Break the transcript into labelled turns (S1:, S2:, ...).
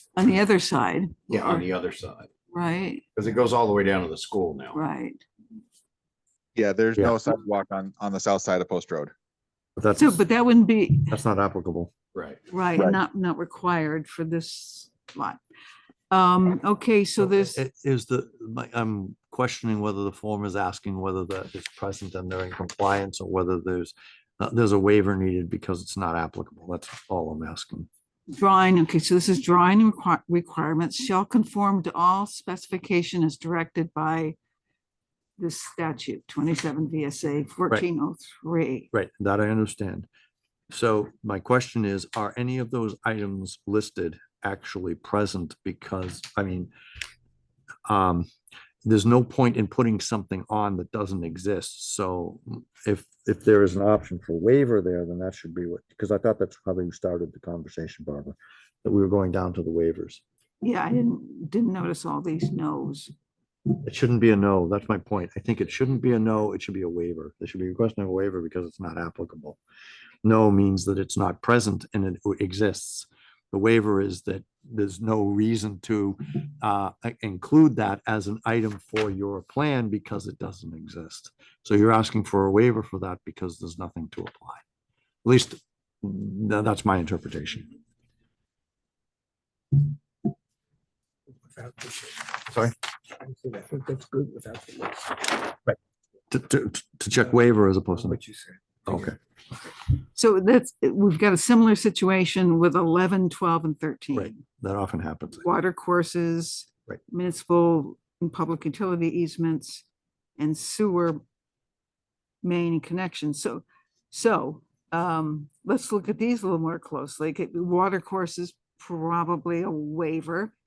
S1: On the other side.
S2: Yeah,
S1: or-
S2: on the other side,
S1: Right,
S2: because it goes all the way down to the school now.
S1: right.
S3: Yeah, there's
S4: Yeah.
S3: no sidewalk on, on the south side of Post Road.
S4: but that's,
S1: So, but that wouldn't be,
S4: that's not applicable.
S2: Right.
S1: right,
S3: Right.
S1: not, not required for this lot. Um, okay, so there's.
S4: i- Is the, my- I'm questioning whether the form is asking whether that is present and they're in compliance or whether there's, uh, there's a waiver needed because it's not applicable. That's all I'm asking.
S1: Drawing, okay, so this is drawing requi- requirements shall conform to all specification as directed by this statute, twenty-seven VSA fourteen oh three.
S4: Right, that I understand. So my question is, are any of those items listed actually present? Because, I mean, um, there's no point in putting something on that doesn't exist. So if, if there is an option for waiver there, then that should be what, because I thought that's how you started the conversation, Barbara, that we were going down to the waivers.
S1: Yeah, I didn't, didn't notice all these no's.
S4: It shouldn't be a no. That's my point. I think it shouldn't be a no. It should be a waiver. There should be a question of a waiver because it's not applicable. No means that it's not present and it o- exists. The waiver is that there's no reason to uh, i- include that as an item for your plan because it doesn't exist. So you're asking for a waiver for that because there's nothing to apply. At least, mm, tha- that's my interpretation.
S3: Sorry?
S5: I think that's good without the list.
S4: To, to, to check waiver as opposed to,
S5: What you said.
S4: okay.
S1: So that's, we've got a similar situation with 11, 12, and thirteen.
S4: That often happens.
S1: Water courses.
S4: Right.
S1: Municipal and public utility easements and sewer main connections. So, so, um, let's look at these a little more closely. Okay, Water courses, probably a waiver.